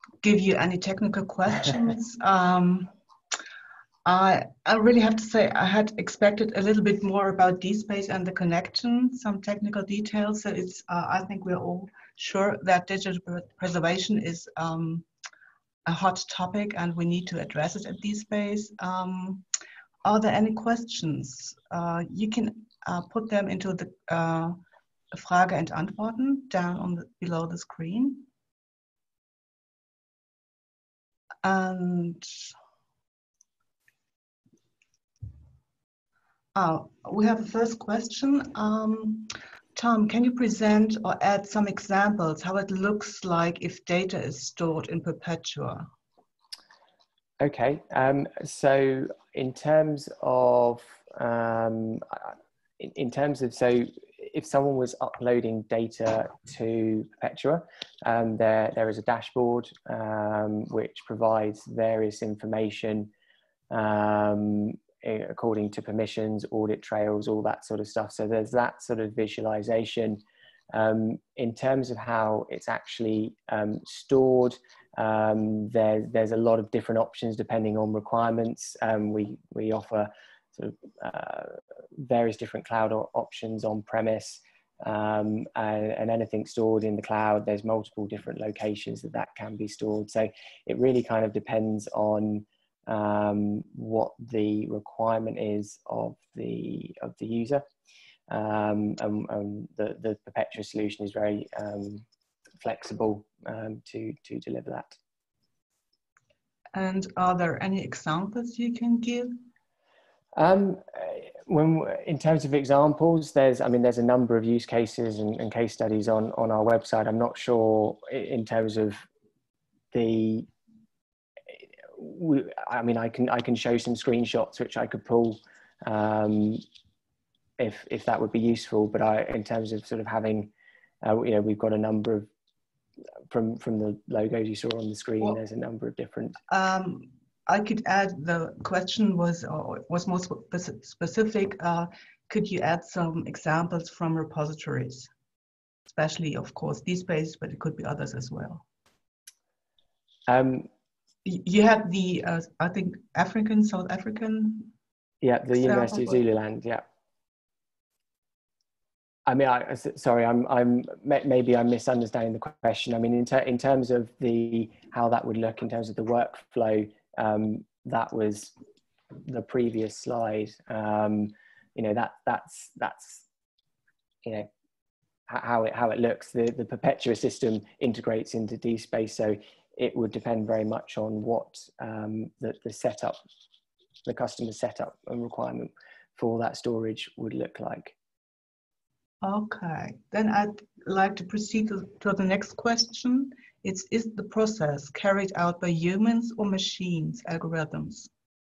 give you any technical questions. I, I really have to say I had expected a little bit more about DSpace and the connection, some technical details. So it's uh, I think we're all sure that digital preservation is um, a hot topic and we need to address it at DSpace. Um, are there any questions? Uh, you can uh, put them into the uh, Frage and Antworten down on the, below the screen. And oh, we have a first question. Um, Tom, can you present or add some examples how it looks like if data is stored in Perpetua? Okay, um, so in terms of um, in, in, terms of so if someone was uploading data to Perpetua, um, there there is a dashboard um, which provides various information um, according to permissions, audit trails, all that sort of stuff. So there's that sort of visualization. Um, in terms of how it's actually um, stored, um, there, there's a lot of different options depending on requirements. Um, we, we offer sort of uh, various different cloud options on premise um, and, and, anything stored in the cloud, there's multiple different locations that that can be stored. So it really kind of depends on um, what the requirement is of the of the user. Um, and, and, the, the Perpetua solution is very um, flexible um, to, to deliver that. And are there any examples you can give? Um, when in terms of examples, there's I mean there's a number of use cases and, and case studies on on our website. I'm not sure in terms of the we, I mean, I can I can show some screenshots which I could pull um, if if that would be useful. But I, in terms of sort of having, uh, you know, we've got a number of from from the logos you saw on the screen. Well, there's a number of different. Um, I could add the question was was more specific. Uh, could you add some examples from repositories, especially of course DSpace, but it could be others as well. Um, you had the uh, I think African South African. Yeah, the University of Zululand. Yeah. I mean, I, sorry, I'm, I'm maybe I'm misunderstanding the question. I mean, in, ter in terms of the how that would look in terms of the workflow, um, that was the previous slide. Um, you know, that that's that's you know how it how it looks. The the Perpetua system integrates into DSpace, so it would depend very much on what um, the, the setup, the customer setup and requirement for that storage would look like. Okay, then I'd like to proceed to, to the next question. It's, is the process carried out by humans or machines, algorithms?